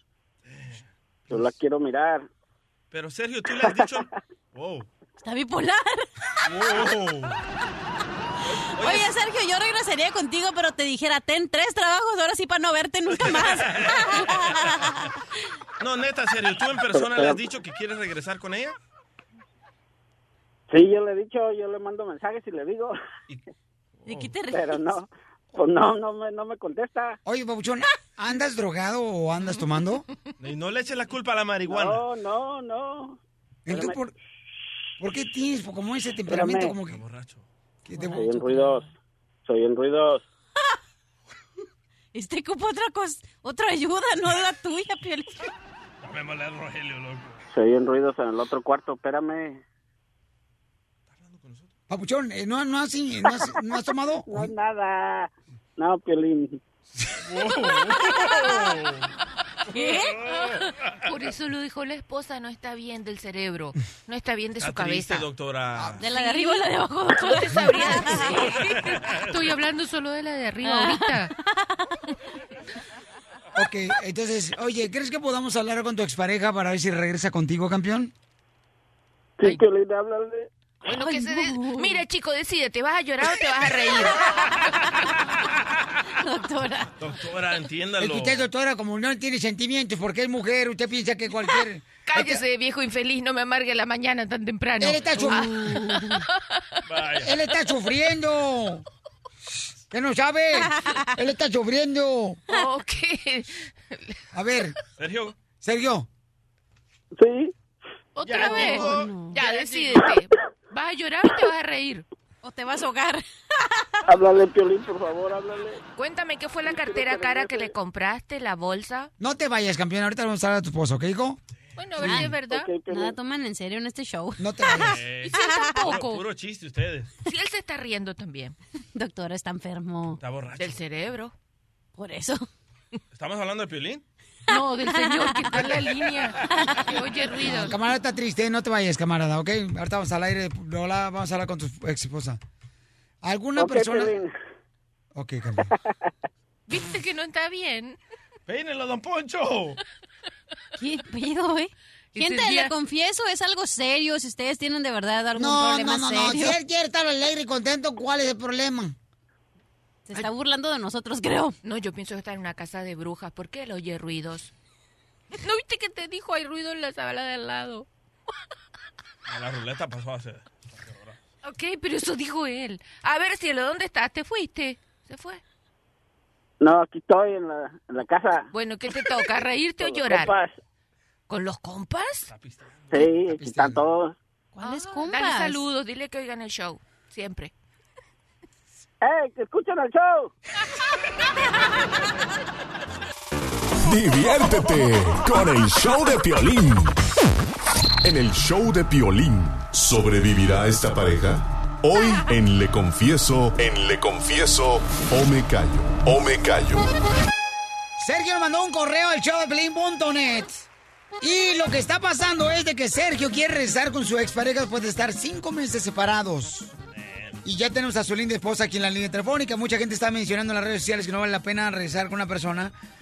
Yo la quiero mirar. Pero Sergio, tú le has dicho. Wow. Está bipolar. Wow. Oye, Sergio, yo regresaría contigo, pero te dijera, ten tres trabajos ahora sí para no verte nunca más. No, neta, Sergio, ¿tú en persona le has dicho que quieres regresar con ella? Sí, yo le he dicho, yo le mando mensajes y le digo. ¿De qué te ríes? Pero no, pues no, no me, no me contesta. Oye, babuchón, ¿andas drogado o andas tomando? Y no le eches la culpa a la marihuana. No, no, no. Entonces, Pero ¿por, por qué tienes como ese temperamento? Espérame. Como que, que te- Soy en ruidos, soy en ruidos. Este ocupa otra cosa, otra ayuda, no la tuya, Piolín. Llamémosle a Rogelio, loco. Soy en ruidos en el otro cuarto, espérame. Papuchón, eh, no, no, has, no, has, no has tomado? No, nada. No, Piolín. ¿Qué? Por eso lo dijo la esposa, no está bien del cerebro, no está bien de su Está triste, cabeza. doctora. ¿De la de arriba o la de abajo, doctora? Yo te sabría decir. Estoy hablando solo de la de arriba ahorita. Ok, entonces, oye, ¿crees que podamos hablar con tu expareja para ver si regresa contigo, campeón? Sí, Piolín, háblale. Bueno, que se de- Mira, chico, decide, ¿te vas a llorar o te vas a reír? Doctora. Doctora, Es entiéndalo. que usted, doctora, como no tiene sentimientos porque es mujer, usted piensa que cualquier... Cállese, viejo infeliz, no me amargue la mañana tan temprano. Él está, su- Ah. Él está sufriendo. ¿Qué no sabe? Él está sufriendo. Ok. A ver, Sergio. Sergio. Sí. Otra Ya vez. llegó, ya, decídete. ¿Vas a llorar o te vas a reír? O te vas a ahogar. Háblale, Piolín, por favor, háblale. Cuéntame, ¿qué fue la cartera cara que le compraste? ¿La bolsa? No te vayas, campeón. Ahorita vamos a hablar a tu esposo, ¿ok, hijo? Bueno, a ver si es verdad. Nada toman en serio en este show. No te Eh, Y si él Puro, tampoco. puro chiste ustedes. Si él se está riendo también. Doctor, está enfermo. Está borracho. Del cerebro. Por eso. ¿Estamos hablando de Piolín? No, del señor que está en la línea. Que oye ruido. Ah, Camarada está triste, no te vayas, camarada, ¿ok? Ahorita vamos al aire, luego la- vamos a hablar con tu ex esposa. ¿Alguna Ok, persona...? Piolín. Ok, campeón. Viste que no está bien. Peínelo, don Poncho. ¿Qué pedo, eh? Ese Gente, día- le confieso, es algo serio. Si ustedes tienen de verdad algún No, problema no, no, no. Si serio. él quiere estar alegre y contento, ¿cuál es el problema? Se está burlando de nosotros, creo. No, yo pienso que está en una casa de brujas. ¿Por qué él oye ruidos? ¿No viste que te dijo hay ruido en la sala de al lado? A la ruleta pasó hace. Ok, pero eso dijo él. A ver, cielo, ¿dónde estás? ¿Te fuiste? ¿Se fue? No, aquí estoy en la, en la casa. Bueno, ¿qué te toca? ¿Reírte o Con los llorar? compas. ¿Con los compas? Sí, aquí están todos. ¿Cuáles compas? Dale saludos, dile que oigan el show. Siempre. ¡Ey, que escuchan el show! Diviértete con el show de Piolín. En el show de Piolín, ¿sobrevivirá esta pareja? Hoy en Le Confieso, en Le Confieso, o me callo, o me callo. Sergio nos mandó un correo al show de Pelín.net. Y lo que está pasando es de que Sergio quiere regresar con su expareja después de estar cinco meses separados. Y ya tenemos a su linda esposa aquí en la línea telefónica. Mucha gente está mencionando en las redes sociales que no vale la pena regresar con una persona.